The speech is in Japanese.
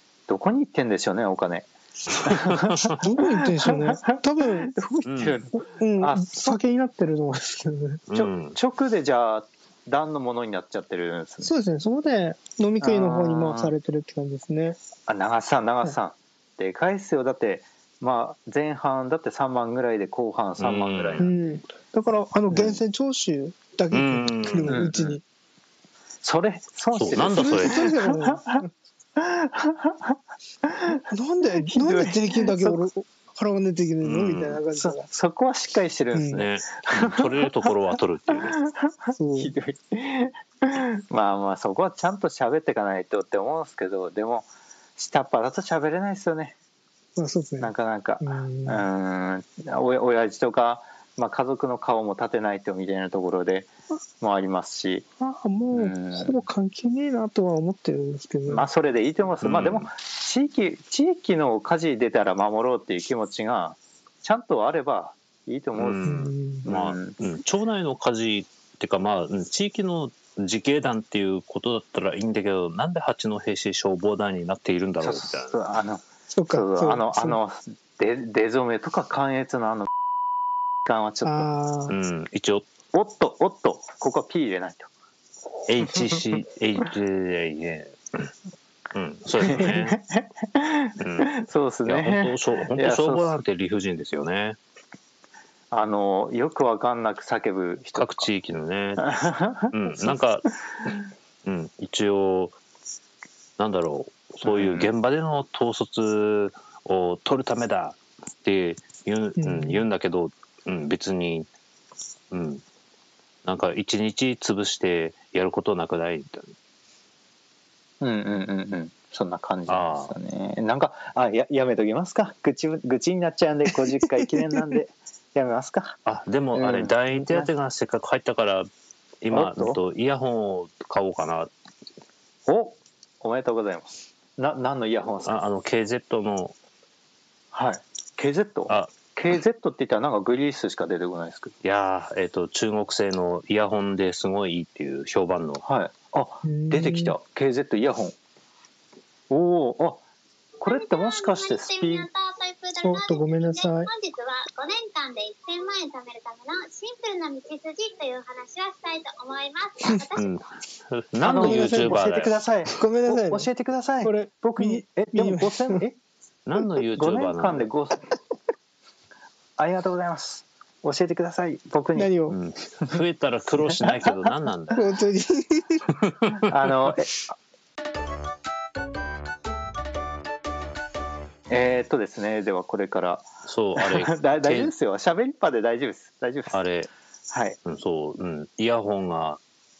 どこに行ってんでしょうねお金どこに行ってんでしょう ね。多分、どこ 行ってる、うんあ、酒になってると思うんですけどね。ちょうん直でじゃあ段のものになっちゃってるんですねそうですね。そこで飲み会の方に回されてるって感じですね。あ長瀬さん長瀬さん、でかいっすよだってまあ前半だって3万ぐらいで後半3万ぐらい、あうーん。だから、あの、源泉徴収だけ来るうんの、うちに。それ損してるそうなんだそれれだよ ねなんで、なんで税金だけ俺払わないといけないのうんみたいな感じだかそそこはしっかりしてるんですね、ね、取れるところは取るっていうね、ら。そう。ひどい まあまあそこはちゃんと喋っていかないとって思うんですけどでも下っ端だと喋れないですよねまあそうですなね。かなかううんまーんお親父とか、まあ、家族の顔も立てないとみたいなところでもありますしあもううんほぼ関係ねえなとは思ってるんですけど、まあそれでいいと思います、まあうんでも地域地域の火事出たら守ろうっていう気持ちがちゃんとあればいいと思うううんんまあ、ううんん町内の火事っていうかまあうん地域の自警団っていうことだったらいいんだけどなんで八戸市消防団になっているんだろうみたいなそうあのそっかそうそうあのそうあの出出初めとか関越のあの感はちょっあーうん、一応とおっとおっとここは P 入れないと HCHA うんそうです ね、うん、そうですいや本ね当しょ本いや当消防団って理不尽ですよねあのよくわかんなく叫ぶ人各地域の ね、あうん、なんか、うん、一応なんだろうそういう現場での統率を取るためだって言う,、うんうん言うんだけど、うん、別に、うん、なんか一日潰してやることなくないみたいうんうんうんうんそんな感じなんですよねなんかあややめときますか愚痴愚痴になっちゃうんで50回記念なん でやめますかなあでもあれ、うん第二手当がせっかく入ったからお今っとうんとイヤホンを買おうかなおおめでとうございますな何のイヤホンですかああの KZ のはい。KZ? あ KZ って言ったらなんかグリースしか出てこないですけど。いやーえっ、と中国製のイヤホンですごいいいっていう評判のはい。あ、出てきた。KZ イヤホン。おお、あ、これってもしかしてスピーおっとごめんなさい本日は5年間で1000万円貯めるためのシンプルな道筋というお話をしたいと思います。私 うは ん、何のあ教 YouTuber えてだくよださい。ごめんなさいね、お教えてくださいこ。れ僕に、え、でも右5000、え、何の YouTuber 5な年の間で5000。ありがとうございます。教えてください。僕に。何を、うん、増えたら苦労しないけど何なんだよ本当 に あの、ええーっとですね、ではこれから。そうあれ だ大丈夫ですよ。喋りっぱで大丈夫です。大丈夫です。あれ、はい。うん、そう、うん、イヤホンが